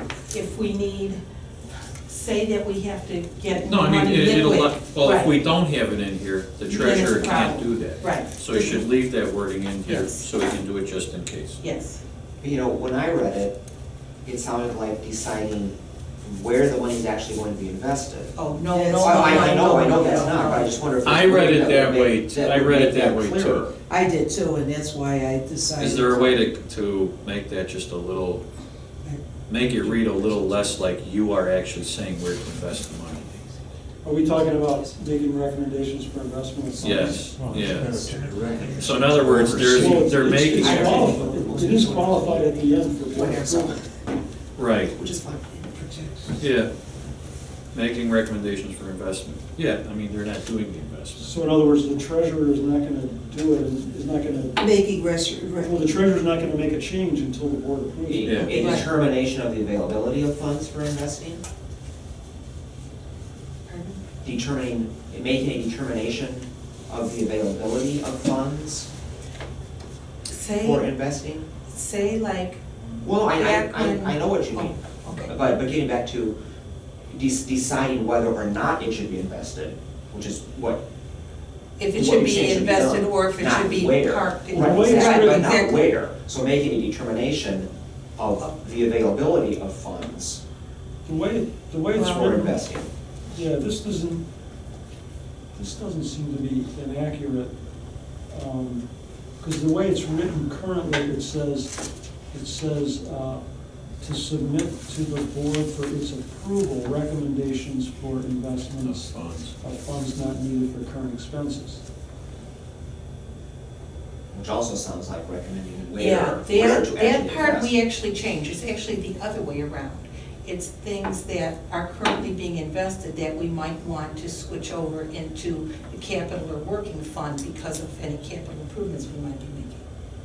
if we need, say that we have to get No, I mean, money it- it'll, liquid, let- well, if right. we don't have it in here, the Then it's a treasurer can't problem. do that. Right. So you should leave that wording in here, Yes. so we can do it just in case. Yes, You know, when I read it, it sounded like deciding where the money is actually going to be invested. oh, no, no, Yes. no, Well, I, I know, I know no, that's no, not, no. but I just wonder if. I read it that would way, make- t- I would read it make that way clearer. too. I did too, and that's why I decided. Is there a way to, to make that just a little, make it read a little less like you are actually saying where to invest the money? Are we talking about making recommendations for investment? funds? Yes, yeah. yes. So in other words, there's, Well, they're it's- making, it's it qualified. It is qualified at the end for One board or approval. something, right, which is fine. yeah. Making recommendations for investment. Yeah, I mean, they're not doing the investment. So in other words, the treasurer is not gonna do it, is not gonna, Making res- re- well, the treasurer's not gonna make a change until the board approves A it. Yeah. a determination of the availability of funds for investing, Pardon? determining, making a determination of the availability of funds for Say, investing. say like, Well, Oh, I, I, back when. I I know what you mean. Oh, Okay. But, but getting back to de- deciding whether or not it should be invested, which is what, If it should what you're saying be should be done, invested or if it not should be where. parked. in- Right, Right, where, Right, exactly, but not exactly. where. So making a determination of the availability of funds The way, the way it's for written, investing. yeah, this doesn't, this doesn't seem to be inaccurate. Because the way it's written currently, it says, it says, uh, to submit to the board for its approval recommendations for Those investments funds. of funds not needed for current expenses. Which also sounds like recommending where, Yeah, where that, to that actually part we invest. actually change, it's actually the other way around. It's things that are currently being invested that we might want to switch over into the capital or working fund because of any capital improvements we might be making.